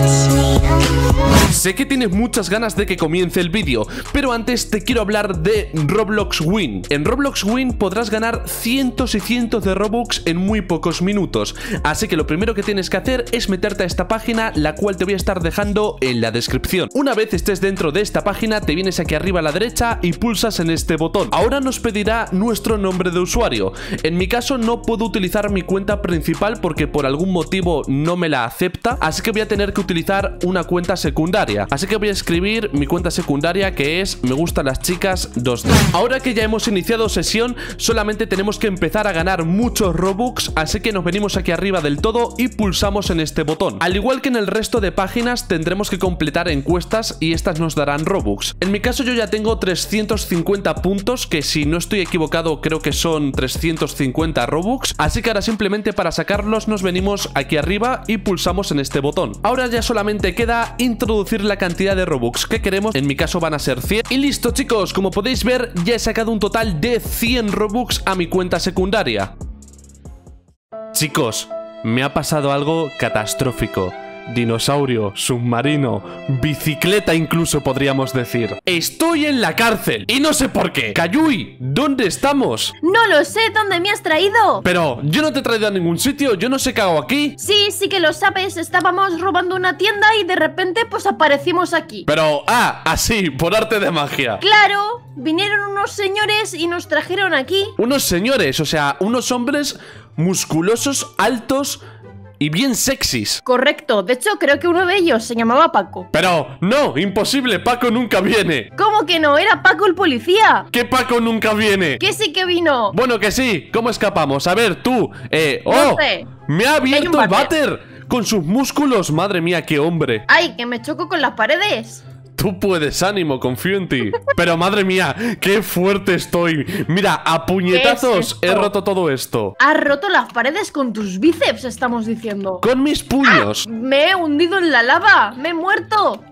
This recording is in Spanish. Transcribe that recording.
Sé que tienes muchas ganas de que comience el vídeo, pero antes te quiero hablar de Roblox Win. En Roblox Win podrás ganar cientos y cientos de Robux en muy pocos minutos, así que lo primero que tienes que hacer es meterte a esta página, la cual te voy a estar dejando en la descripción. Una vez estés dentro de esta página, te vienes aquí arriba a la derecha y pulsas en este botón. Ahora nos pedirá nuestro nombre de usuario. En mi caso no puedo utilizar mi cuenta principal porque por algún motivo no me la acepta, así que voy a tener que utilizar una cuenta secundaria. Así que voy a escribir mi cuenta secundaria que es me gustan las chicas 2D. Ahora que ya hemos iniciado sesión, solamente tenemos que empezar a ganar muchos Robux, así que nos venimos aquí arriba del todo y pulsamos en este botón. Al igual que en el resto de páginas, tendremos que completar encuestas y estas nos darán Robux. En mi caso yo ya tengo 350 puntos, que si no estoy equivocado creo que son 350 Robux, así que ahora simplemente para sacarlos nos venimos aquí arriba y pulsamos en este botón. Ahora ya solamente queda introducir la cantidad de Robux que queremos, en mi caso van a ser 100. Y listo chicos, como podéis ver ya he sacado un total de 100 Robux a mi cuenta secundaria. Chicos, me ha pasado algo catastrófico dinosaurio, submarino, bicicleta incluso podríamos decir. Estoy en la cárcel y no sé por qué. Kayui, ¿dónde estamos? No lo sé, ¿dónde me has traído? Pero yo no te he traído a ningún sitio, yo no sé qué hago aquí. Sí, sí que lo sabes, estábamos robando una tienda y de repente pues aparecimos aquí. Pero, ah, así, por arte de magia. Claro, vinieron unos señores y nos trajeron aquí. Unos señores, o sea, unos hombres musculosos, altos, y bien sexys. Correcto, de hecho creo que uno de ellos se llamaba Paco. Pero no, imposible, Paco nunca viene. ¿Cómo que no? Era Paco el policía. ¿Qué Paco nunca viene? Que sí que vino. Bueno, que sí. ¿Cómo escapamos? A ver, tú. Eh, oh, me ha abierto el váter. Con sus músculos, madre mía, qué hombre. Ay, que me choco con las paredes. Tú puedes, ánimo, confío en ti. Pero madre mía, qué fuerte estoy. Mira, a puñetazos he roto todo esto. Has roto las paredes con tus bíceps, estamos diciendo. Con mis puños. ¡Ah! Me he hundido en la lava. Me he muerto.